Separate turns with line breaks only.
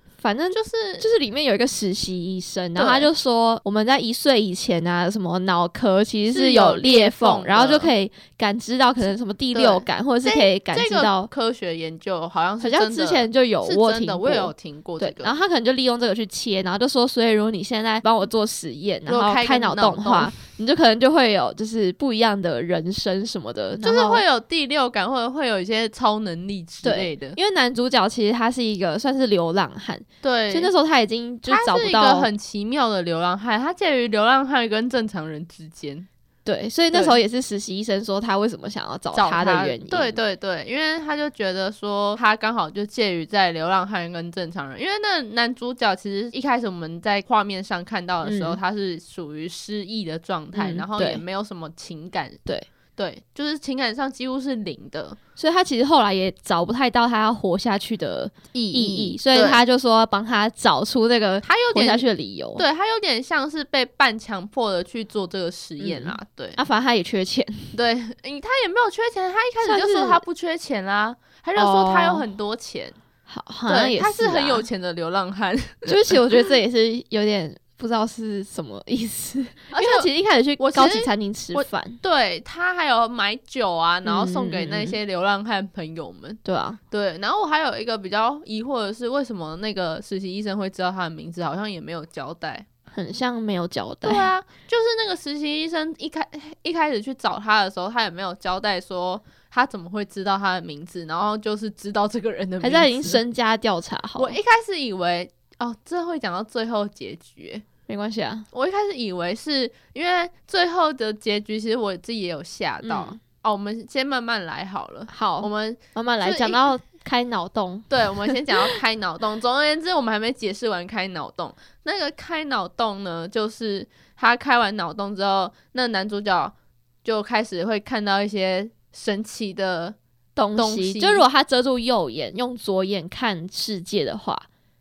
反正就
就是
就是里面有一个实习医生，然后
对
他就说我们在一岁以前啊，什么脑壳其实
是
有
有
裂
裂缝
缝，
的
然后就可以感知到可能什么第六感，或者是可以感
这
知
个
到，
科学研究好像
好
是真的
像之前就有
是
我有
真
听
的，
过，
我也有听过这
对，
个。
然后他可能就利用这个去切，然后就说，所以如果你现在帮我做实验，然
如果
后
开一个
开脑洞的话
脑，
你就可能就会有就是不一样的人生什么的，
就是
然后
会有第六感，或者会有一些超能力之
对
类的。
因为男主角其实他是一个算是流浪汉，
对，
所以那时候他已经就找
他是
不
一
到
个很奇妙的流浪汉，他介于流浪汉跟正常人之间，
对，所以那时候也是实习医生说他为什么想要找
找
他哦的原因。
对对对，因为他就觉得说他刚好就介于在流浪汉跟正常人，因为那男主角其实一开始我们在画面上看到的时候，
嗯
他是属于失忆的状态，
嗯
然后
对
也没有什么情感，
对
对，就是情感上几乎是零的
所以他其实后来也找不太到他要活下去的
意
意义，所以他就说帮他找出那个
他有
活下
点
去的理由。
对他有点像是被半强迫的去做这个实验啦，对
啊，反正他也缺钱，
对，嗯他也没有缺钱，他一开始就
算
说
是
他不缺钱啦，他就说他有
哦
很多钱，
好，好像
对，
也
他
是
是很
啊
有钱的流浪汉，
就是其实我觉得这也是有点不知道是什么意 思，因
而
为他
且
其实一开始去
我其
高级
实
餐厅吃
我
饭，
对他还有买酒啊，然后送给
嗯嗯嗯
那些流浪汉朋友们。
对啊，
对，然后我还有一个比较疑惑的是，为什么那个实习医生会知道他的名字？好像也没有交代。
很像没有交代
对。啊，就是那个实习医生一开一开始去找他的时候，他也没有交代说他怎么会知道他的名字，然后就是知道这个人的名
还
字。
是他已经身家调查好
我
了，
一开始以为哦，这会讲到最后结局欸。
没关系啊。
我一开始以为是因为最后的结局，其实我自己也有吓到。
嗯
哦，我们先慢慢来好了。我
好，
们
慢慢来
就是
讲
一
到开脑洞，
对，我们先讲到开脑洞。总而言之，我们还没解释完开脑洞。那个开脑洞呢，就是他开完脑洞之后，那男主角就开始会看到一些神奇的
东
东
西，
西
就如果他遮住右眼，用左眼看世界的话，